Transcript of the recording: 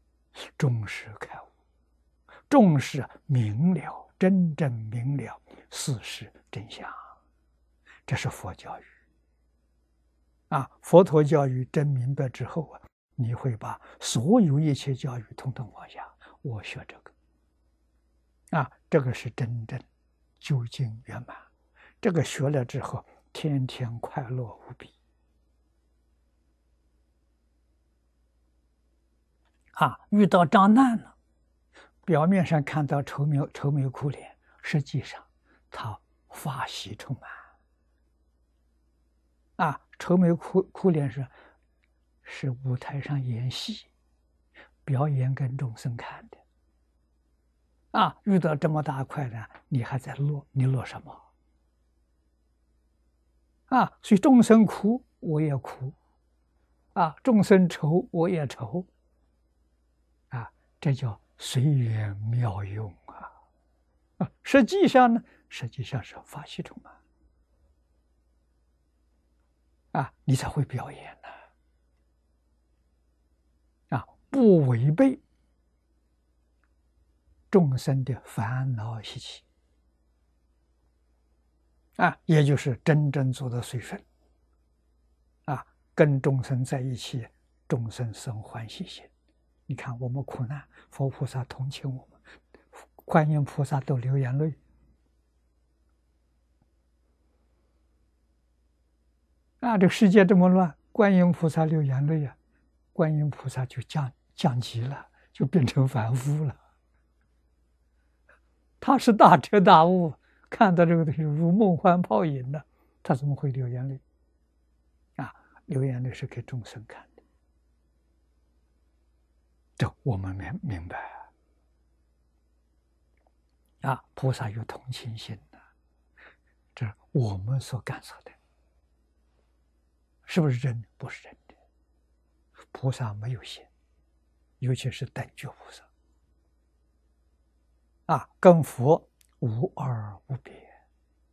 重视开悟，重视明了，真正明了事实真相，这是佛教育。啊，佛陀教育真明白之后啊，你会把所有一切教育统统放下。我学这个，啊，这个是真正究竟圆满。这个学了之后，天天快乐无比。啊，遇到障难了，表面上看到愁眉愁眉苦脸，实际上他发喜充满。啊。愁眉苦苦脸是，是舞台上演戏，表演给众生看的。啊，遇到这么大快乐，你还在乐？你乐什么？啊，所以众生苦，我也苦；啊，众生愁，我也愁。啊，这叫随缘妙用啊！啊，实际上呢，实际上是法喜充满。啊，你才会表演呢！啊，不违背众生的烦恼习气，啊，也就是真正做到随顺。啊，跟众生在一起，众生生欢喜心。你看我们苦难，佛菩萨同情我们，观音菩萨都流眼泪。啊，这个世界这么乱，观音菩萨流眼泪呀，观音菩萨就降降级了，就变成凡夫了。他是大彻大悟，看到这个东西如梦幻泡影的，他怎么会流眼泪？啊，流眼泪是给众生看的，这我们明明白啊。菩萨有同情心的，这是我们所感受的。是不是真的？不是真的。菩萨没有心，尤其是等觉菩萨，啊，跟佛无二无别，